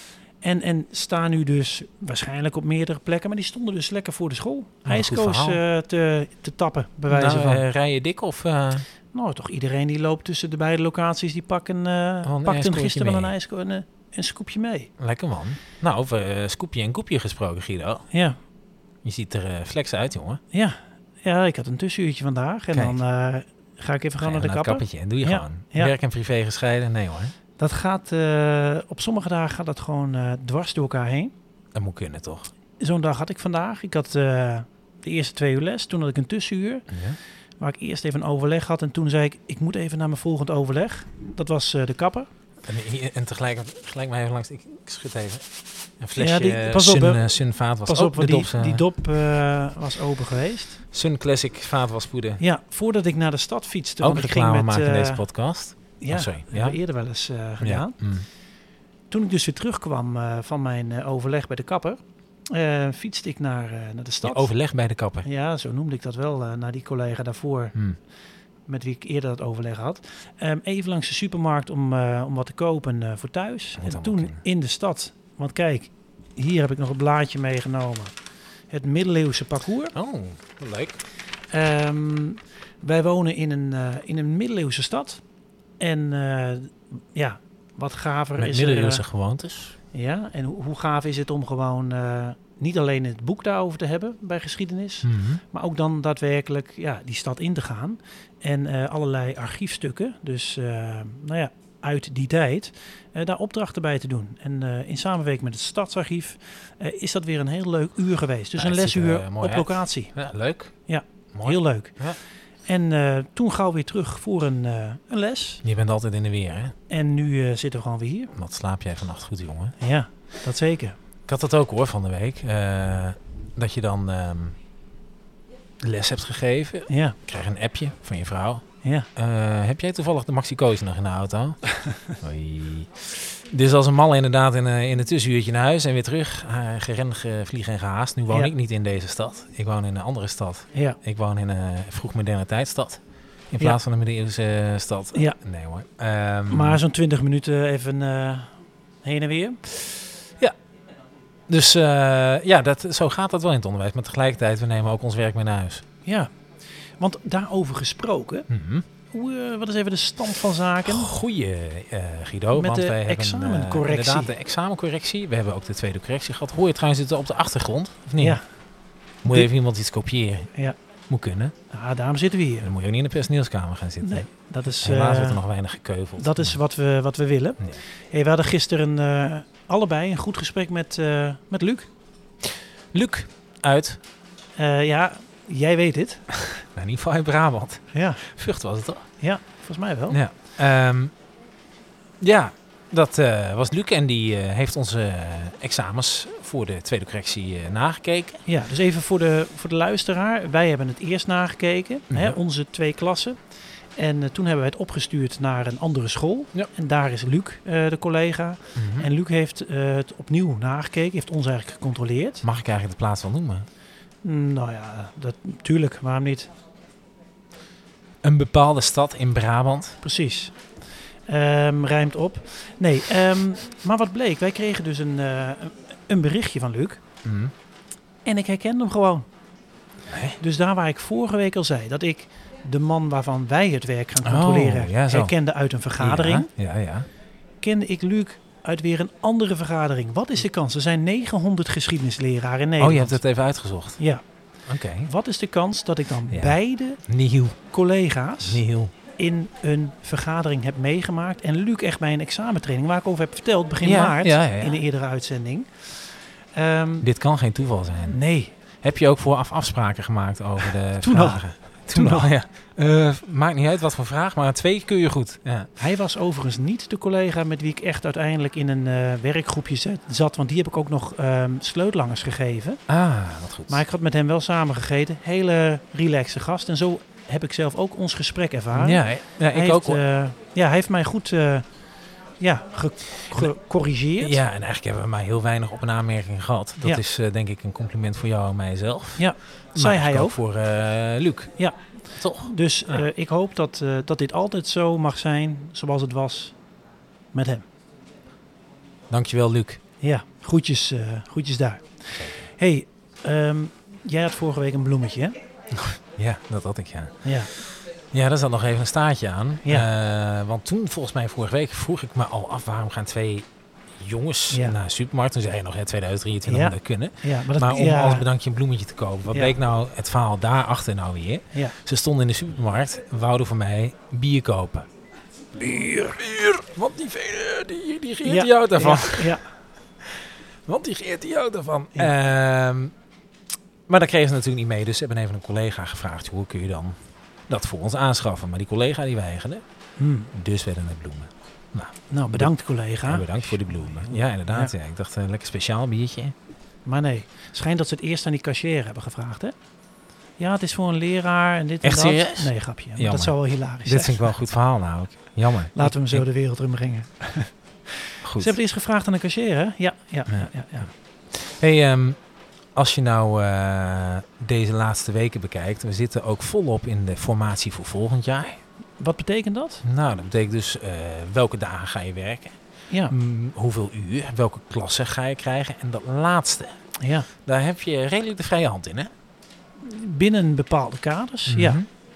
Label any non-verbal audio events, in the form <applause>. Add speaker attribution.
Speaker 1: en, en staan nu dus waarschijnlijk op meerdere plekken. Maar die stonden dus lekker voor de school.
Speaker 2: een goed
Speaker 1: Ijskoos
Speaker 2: verhaal.
Speaker 1: eh, te, te tappen, bij wijze
Speaker 2: nou,
Speaker 1: van.
Speaker 2: eh, rij je dik of... eh,
Speaker 1: Nou, toch iedereen die loopt tussen de beide locaties, die pakken, eh
Speaker 2: Wel Oh, een
Speaker 1: pakten
Speaker 2: ijskoeltje
Speaker 1: gisteren wel een,
Speaker 2: mee.
Speaker 1: ijsko een, eh, een scoopje mee.
Speaker 2: lekker man. Nou, over eh, scoopje en koepje gesproken, Guido.
Speaker 1: Ja,
Speaker 2: Je ziet er eh, flex uit, jongen.
Speaker 1: ja. ja, ik had een tussenuurtje vandaag en
Speaker 2: Kijk.
Speaker 1: dan eh, ga ik even
Speaker 2: Ga je
Speaker 1: gaan naar de
Speaker 2: het
Speaker 1: kapper.
Speaker 2: kappertje en doe je
Speaker 1: Ja,
Speaker 2: gewoon.
Speaker 1: ja.
Speaker 2: Werk en privé gescheiden? Nee hoor.
Speaker 1: Dat gaat, eh, op sommige dagen gaat dat gewoon eh, dwars door elkaar heen.
Speaker 2: Dat moet kunnen toch?
Speaker 1: Zo'n dag had ik vandaag. Ik had eh, de eerste twee uur les, toen had ik een tussenuur. Waar ik eerst even een overleg had en toen zei ik, ik moet even naar mijn volgend overleg. Dat was eh, de kapper.
Speaker 2: En, hier- en tegelijk, gelijk maar even langs. Ik, ik schud even. Een flesje
Speaker 1: Ja, die-
Speaker 2: eh,
Speaker 1: pas op,
Speaker 2: Sun,
Speaker 1: hè.
Speaker 2: eh, Sun vaat was
Speaker 1: Pas
Speaker 2: ook
Speaker 1: op,
Speaker 2: de
Speaker 1: want die,
Speaker 2: dop, eh,
Speaker 1: die dop eh, was open geweest.
Speaker 2: Sun Classic vaat was poeder.
Speaker 1: Ja, voordat ik naar de stad fietste,
Speaker 2: Ook
Speaker 1: want ik ging
Speaker 2: reclame
Speaker 1: met...
Speaker 2: maken in
Speaker 1: eh,
Speaker 2: deze podcast.
Speaker 1: ja,
Speaker 2: Oh, sorry.
Speaker 1: dat
Speaker 2: Ja.
Speaker 1: hebben we eerder wel eens eh, gedaan.
Speaker 2: Ja. Mm.
Speaker 1: Toen ik dus weer terugkwam eh, van mijn eh, overleg bij de kapper, eh, fietste ik naar, eh, naar de
Speaker 2: Ja,
Speaker 1: stad.
Speaker 2: overleg bij de kapper.
Speaker 1: Ja, zo noemde ik dat wel eh, naar die collega daarvoor,
Speaker 2: Mm.
Speaker 1: met wie ik eerder dat overleg had. Ehm, even langs de supermarkt om, eh, om wat te kopen eh, voor thuis.
Speaker 2: Moet
Speaker 1: en
Speaker 2: allemaal
Speaker 1: toen
Speaker 2: kunnen.
Speaker 1: in de stad. Want kijk, hier heb ik nog een blaadje meegenomen. Het middeleeuwse parcours.
Speaker 2: Oh, leuk.
Speaker 1: Ehm, wij wonen in een, eh, in een middeleeuwse stad. En eh, ja, wat gaver
Speaker 2: Met
Speaker 1: is er, eh,
Speaker 2: middeleeuwse gewoontes.
Speaker 1: Ja, en hoe, hoe gaaf is het om gewoon eh, niet alleen het boek daarover te hebben bij geschiedenis,
Speaker 2: Mhm.
Speaker 1: maar ook dan daadwerkelijk ja, die stad in te gaan en eh, allerlei archiefstukken, dus eh, nou ja, uit die tijd, eh, daar opdrachten bij te doen. En eh, in samenwerking met het Stadsarchief eh, is dat weer een heel leuk uur geweest. Dus
Speaker 2: Ja,
Speaker 1: een
Speaker 2: het ziet er,
Speaker 1: lesuur
Speaker 2: eh,
Speaker 1: op
Speaker 2: mooi uit.
Speaker 1: locatie.
Speaker 2: Ja, leuk.
Speaker 1: Ja,
Speaker 2: Mooi.
Speaker 1: Heel leuk.
Speaker 2: Ja.
Speaker 1: En eh, toen gauw weer terug voor een, eh, een les.
Speaker 2: Je bent altijd in de weer, hè?
Speaker 1: En nu eh, zitten we gewoon weer hier.
Speaker 2: Wat slaap jij vannacht goed, jongen?
Speaker 1: Ja, dat zeker.
Speaker 2: Ik had dat ook hoor van de week. eh, dat je dan ehm, les hebt gegeven. Ik
Speaker 1: Ja,
Speaker 2: krijg een appje van je vrouw.
Speaker 1: ja.
Speaker 2: Eh, heb jij toevallig de Maxi Coos nog in de auto? <laughs> Oei. Dus als een malle inderdaad in, eh, in een tussenuurtje naar huis en weer terug. Eh, gerend, ge- vliegen en gehaast. Nu woon
Speaker 1: Ja.
Speaker 2: ik niet in deze stad. Ik woon in een andere stad.
Speaker 1: Ja,
Speaker 2: Ik woon in een vroeg moderne tijdstad.
Speaker 1: Ja.
Speaker 2: In plaats van een middeleeuwse eh, stad.
Speaker 1: Ja.
Speaker 2: Nee hoor. Ehm,
Speaker 1: Maar zo'n 20 minuten even eh, heen en weer.
Speaker 2: Dus eh, ja, dat, zo gaat dat wel in het onderwijs. Maar tegelijkertijd, we nemen ook ons werk mee naar huis.
Speaker 1: Ja. Want daarover gesproken,
Speaker 2: Mhm.
Speaker 1: hoe, eh, wat is even de stand van zaken?
Speaker 2: Goeie, eh, Guido.
Speaker 1: Met
Speaker 2: want
Speaker 1: de
Speaker 2: wij hebben, eh,
Speaker 1: examencorrectie.
Speaker 2: inderdaad, de examencorrectie. We hebben ook de tweede correctie gehad. Hoor je trouwens het op de achtergrond? Of niet?
Speaker 1: Ja,
Speaker 2: Moet even iemand iets kopiëren?
Speaker 1: Ja.
Speaker 2: Moet kunnen.
Speaker 1: Ah, daarom zitten we hier.
Speaker 2: Dan moet je ook niet in de personeelskamer gaan zitten.
Speaker 1: Nee, dat is,
Speaker 2: Helaas
Speaker 1: eh,
Speaker 2: wordt er nog weinig gekeuveld.
Speaker 1: dat is wat, we, wat we willen.
Speaker 2: Ja.
Speaker 1: Hey, we hadden gisteren eh, allebei een goed gesprek met, eh, met Luc.
Speaker 2: Luc, uit.
Speaker 1: Eh, ja, jij weet dit.
Speaker 2: Nou, niet van uit Brabant.
Speaker 1: Ja,
Speaker 2: Vught was het toch?
Speaker 1: ja volgens mij wel.
Speaker 2: Ja. Ehm, ja, dat eh, was Luc. En die eh, heeft onze eh, examens voor de tweede correctie eh, nagekeken.
Speaker 1: Ja, dus even voor de, voor de luisteraar. Wij hebben het eerst nagekeken, hè,
Speaker 2: Ja.
Speaker 1: onze twee klassen. En eh, toen hebben wij het opgestuurd naar een andere school.
Speaker 2: Ja. Hm.
Speaker 1: En daar is Luc, eh, de collega. En Luc heeft eh, het opnieuw nagekeken, heeft ons eigenlijk gecontroleerd.
Speaker 2: Mag ik eigenlijk de plaats wel noemen?
Speaker 1: Mm, Nou ja, dat, tuurlijk, waarom niet?
Speaker 2: Een bepaalde stad in Brabant.
Speaker 1: Precies. Ehm rijmt op. Nee, ehm, maar wat bleek? Wij kregen dus een, eh, een- een berichtje van Luc.
Speaker 2: Mhm.
Speaker 1: En ik herkende hem gewoon.
Speaker 2: Hé?
Speaker 1: Dus daar waar ik vorige week al zei, dat ik de man waarvan wij het werk gaan controleren
Speaker 2: Oh, ja, zo.
Speaker 1: herkende uit een vergadering,
Speaker 2: Ja, ja. ja.
Speaker 1: kende ik Luc uit weer een andere vergadering. Wat is de kans? Er zijn 900 geschiedenisleraren in Nederland.
Speaker 2: Oh, je hebt het even uitgezocht.
Speaker 1: Ja.
Speaker 2: Oké.
Speaker 1: Wat is de kans dat ik dan
Speaker 2: Ja.
Speaker 1: beide
Speaker 2: Nieuw.
Speaker 1: collega's
Speaker 2: Nieuw.
Speaker 1: in een vergadering heb meegemaakt. En Luc echt bij een examentraining, waar ik over heb verteld begin
Speaker 2: Ja,
Speaker 1: maart
Speaker 2: ja, ja, ja.
Speaker 1: in de eerdere uitzending. Ehm,
Speaker 2: Dit kan geen toeval zijn.
Speaker 1: nee,
Speaker 2: Heb je ook vooraf afspraken gemaakt over de
Speaker 1: <laughs> Toen al.
Speaker 2: vragen?
Speaker 1: Toen al.
Speaker 2: ja. Eh, maakt niet uit wat voor vraag, maar twee kun je goed. Ja.
Speaker 1: hij was overigens niet de collega met wie ik echt uiteindelijk in een eh, werkgroepje zet- zat. Want die heb ik ook nog ehm, sleutelangers gegeven.
Speaker 2: Ah, wat goed.
Speaker 1: Maar ik had met hem wel samen gegeten. Hele relaxe gast. En zo heb ik zelf ook ons gesprek ervaren.
Speaker 2: ja, ja, ik
Speaker 1: hij heeft,
Speaker 2: ook.
Speaker 1: eh, ja, hij heeft mij goed eh, ja, ge- gecorrigeerd.
Speaker 2: Ja, en eigenlijk hebben we maar heel weinig op een aanmerking gehad. Dat
Speaker 1: eh, Ja.
Speaker 2: is eh, denk ik een compliment voor jou en mijzelf.
Speaker 1: Ja,
Speaker 2: Maar
Speaker 1: zei hij
Speaker 2: eigenlijk
Speaker 1: ook.
Speaker 2: voor eh, Luc.
Speaker 1: Ja.
Speaker 2: Toch?
Speaker 1: Dus
Speaker 2: Ja.
Speaker 1: eh, ik hoop dat, eh, dat dit altijd zo mag zijn zoals het was met hem.
Speaker 2: Dankjewel, Luc.
Speaker 1: Ja, groetjes, eh, groetjes daar. hey, ehm, jij had vorige week een bloemetje, hè?
Speaker 2: Ja, dat had ik, ja.
Speaker 1: Ja.
Speaker 2: Ja, daar zat nog even een staartje aan. Eh, want toen, volgens mij vorige week, vroeg ik me al af... waarom gaan twee jongens
Speaker 1: Ja.
Speaker 2: naar de supermarkt? Toen zei je nog, hè, 2023
Speaker 1: Ja.
Speaker 2: moet dat kunnen.
Speaker 1: ja maar dat,
Speaker 2: Maar om
Speaker 1: ja,
Speaker 2: als bedankje een bloemetje te kopen. Wat
Speaker 1: Ja.
Speaker 2: bleek nou het verhaal daarachter nou weer?
Speaker 1: Ja.
Speaker 2: Ze stonden in de supermarkt, wouden voor mij bier kopen. Bier, bier. Want die, vele- die, die geert die jou daarvan.
Speaker 1: Ja, ja,
Speaker 2: Want die geert die jou daarvan. Ehm, maar dat kregen ze natuurlijk niet mee. Dus ze hebben even een collega gevraagd. Hoe kun je dan dat voor ons aanschaffen? Maar die collega die weigerde.
Speaker 1: Hmm.
Speaker 2: Dus werden het bloemen.
Speaker 1: Nou, bedankt collega.
Speaker 2: Ja, bedankt voor de bloemen. Ja, inderdaad. Ja. Ik dacht, eh, lekker speciaal biertje.
Speaker 1: Maar nee, schijnt dat ze het eerst aan die cashier hebben gevraagd, hè? Ja, het is voor een leraar en dit en
Speaker 2: Echt
Speaker 1: dat.
Speaker 2: serieus?
Speaker 1: Nee, grapje. Maar
Speaker 2: Jammer.
Speaker 1: Dat zou wel hilarisch
Speaker 2: Dus Dit
Speaker 1: zijn.
Speaker 2: vind ik wel een goed verhaal nou. Jammer.
Speaker 1: Laten we hem zo
Speaker 2: Ik-
Speaker 1: de wereld in brengen. Ze
Speaker 2: Goed.
Speaker 1: hebben het eerst gevraagd aan de cashier, hè? Ja, ja,
Speaker 2: Ja.
Speaker 1: ja. ja, ja.
Speaker 2: Hey, ehm, als je nou eh, deze laatste weken bekijkt, we zitten ook volop in de formatie voor volgend jaar.
Speaker 1: Wat betekent dat?
Speaker 2: Nou, dat betekent dus eh, welke dagen ga je werken,
Speaker 1: Ja,
Speaker 2: Mm, hoeveel uur, welke klassen ga je krijgen. En dat laatste,
Speaker 1: ja.
Speaker 2: daar heb je redelijk de vrije hand in, hè?
Speaker 1: Binnen bepaalde kaders, ja.
Speaker 2: Mhm.